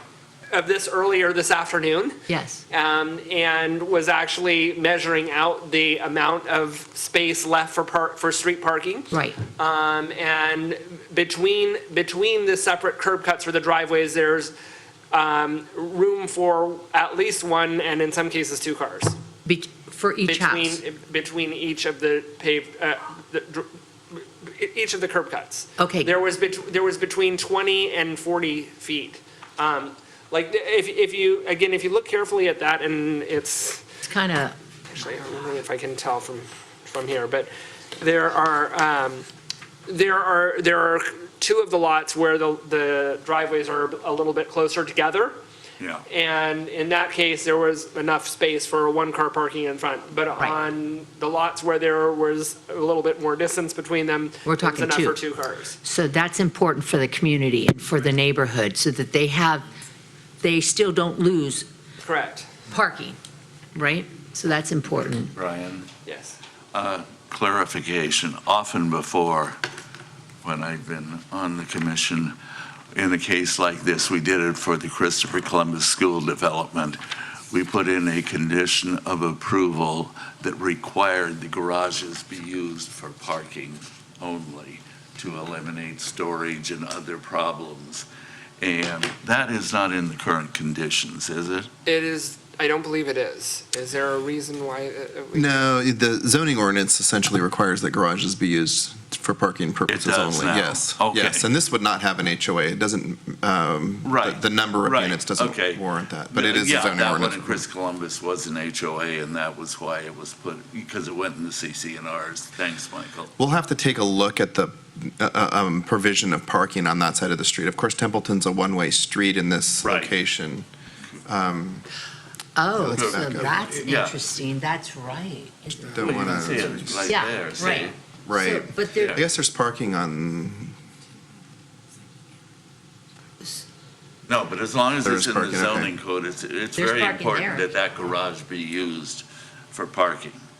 of this earlier this afternoon Yes. um, and was actually measuring out the amount of space left for park, for street parking. Right. Um, and between, between the separate curb cuts for the driveways, there's um, room for at least one and in some cases two cars. Be- For each house. Between, between each of the paved, uh, the dr- e- each of the curb cuts. Okay. There was, bet- there was between 20 and 40 feet. Um, Like, if, if you, again, if you look carefully at that, and it's, It's kind of, actually, I'm wondering if I can tell from, from here, but there are, um, there are, there are two of the lots where the, the driveways are a little bit closer together. Yeah, And in that case, there was enough space for one-car parking in front. But Right. on the lots where there was a little bit more distance between them, We're there was talking two. enough for two cars. so that's important for the community and for the neighborhood, so that they have, they still don't lose Correct, parking, right? So that's important. Brian. uh, yes. Clarification, often before, when I've been on the commission, in a case like this, we did it for the Christopher Columbus School Development. We put in a condition of approval that required the garages be used for parking only to eliminate storage and other problems. And that is not in the current conditions, is it? It is, I don't believe it is. Is there a reason why? uh, uh, we- No, the zoning ordinance essentially requires that garages be used for parking purposes does only. now. Yes. Okay. Yes, and this would not have an HOA. It doesn't. Um, Right, The, the number of right, units doesn't okay. warrant that, but it is a Yeah, zoning that one in ordinance. Chris Columbus was an HOA, and that was why it was put, because it went in the CCNRs. Thanks, Michael. We'll have to take a look at the uh, uh, um, provision of parking on that side of the street. Of course, Templeton's a one-way street in this Right. location. Um, Oh, let's go so back up. that's Yeah. interesting, that's right. Don't You want can see to. it right Yeah, there, see? right. Right. So- But I there, guess there's parking on. No, but as long as There it's is in the parking, okay. zoning code, it's, it's There's very parking important there. that that garage be used for parking,